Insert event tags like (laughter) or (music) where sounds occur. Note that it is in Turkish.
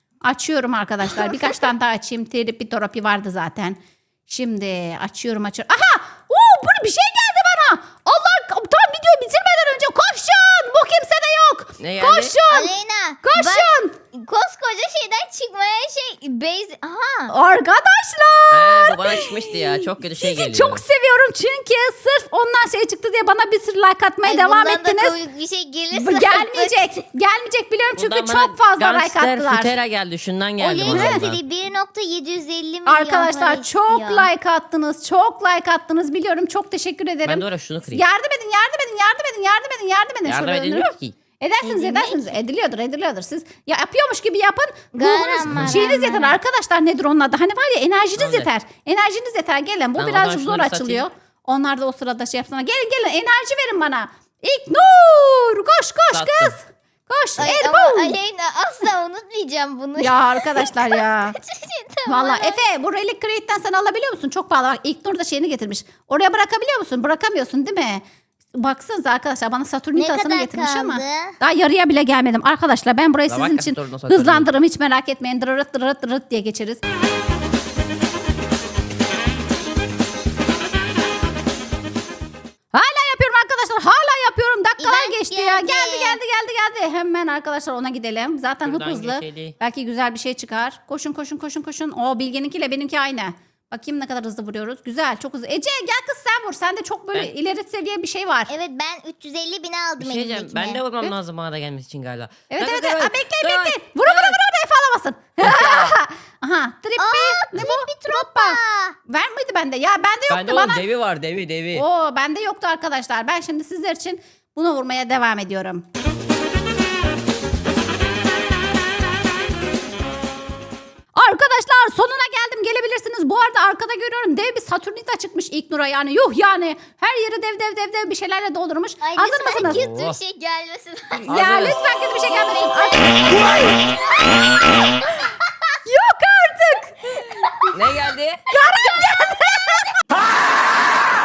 Açıyorum arkadaşlar. (laughs) Birkaç tane daha açayım. Terapi terapi vardı zaten. Şimdi açıyorum açıyorum. Aha! Oo, bu bir şey geldi bana. Allah tam videoyu bitirmeden önce koşun. Bu kimse de yok. Ne geldi? Koşun. Aleyna Koşun. bak koskoca şeyden çıkmaya şey base aha. Arkadaşlar. Ha, bu bana çıkmıştı ya. Çok kötü şey Sizi geliyor. çok seviyorum çünkü sırf ondan şey çıktı diye bana bir sürü like atmaya Ay, devam bundan da ettiniz. komik bir şey gelirse. Bu gelmeyecek. Gelmeyecek biliyorum çünkü bana çok fazla like Gangster attılar. Futera geldi. Şundan geldi bana. Oleyna ondan. Fili 1.750 milyon Arkadaşlar para çok istiyor. like attınız. Çok like attınız biliyorum. Çok teşekkür ederim. Ben de oraya şunu kırayım. Yardım edin, yardım edin, yardım edin, yardım edin, yardım edin. Yardım Şöyle edilmiyor döndürün. ki. Edersiniz, Edilmiyor edersiniz. Ediliyordur, ediliyordur. Siz ya yapıyormuş gibi yapın. Garam, Ruhunuz, şeyiniz yeter arkadaşlar. Nedir onun adı? Hani var ya enerjiniz Tamamdır. yeter. Enerjiniz yeter. Gelin. Bu Ben o birazcık zor şunları açılıyor. satayım. Onlar da o sırada şey yapsana. Gelin gelin enerji verin bana. İlknur koş koş Sattım. kız. Koş. Ay, Erbu. ama Aleyna asla unutmayacağım bunu. Ya arkadaşlar ya. (laughs) Tamam. Valla Efe bu Relic Crate'den sen alabiliyor musun? Çok pahalı. Bak İlknur da şeyini getirmiş. Oraya bırakabiliyor musun? Bırakamıyorsun değil mi? Baksanıza arkadaşlar bana Saturnitas'ını kadar getirmiş kaldı? ama daha yarıya bile gelmedim. Arkadaşlar ben burayı Daha sizin bak, için hızlandırırım hiç merak etmeyin. Dırırıt dırırıt dırırıt diye geçeriz. Hala yapıyorum arkadaşlar. Hala yapıyorum. Dakikalar İğrenç geçti ya. geldi. Geldi geldi geldi geldi. Hemen arkadaşlar ona gidelim. Zaten Şuradan hızlı. geçelim. Belki güzel bir şey çıkar. Koşun koşun koşun koşun. O Bilge'ninkiyle benimki aynı. Bakayım ne kadar hızlı vuruyoruz. Güzel çok hızlı. Ece gel kız sen vur. Sende çok böyle Ben- ileri seviye bir şey var. Evet ben 350 bine aldım Bir şey diyeceğim. elimdekini. Ben de vurmam lazım bana da gelmesi için galiba. Evet evet. evet. Aa, bekleyin Dur. bekleyin. Vura vura vura vura Efe alamasın. (laughs) Aha. Trippi. ne bu? Troppa. Ver miydi bende? Ya bende yoktu Bende bana. onun devi var devi devi. Oo bende yoktu arkadaşlar. Ben şimdi sizler için bunu vurmaya devam ediyorum. Arkadaşlar sonuna gelebilirsiniz. Bu arada arkada görüyorum dev bir Saturnita çıkmış ilk Nur'a yani. Yuh yani. Her yeri dev dev dev dev bir şeylerle doldurmuş. Ay Hazır lütfen mısınız? kötü Oh. bir şey gelmesin. Ya Hazırız. lütfen kötü bir şey gelmesin. Yok artık. Ne geldi?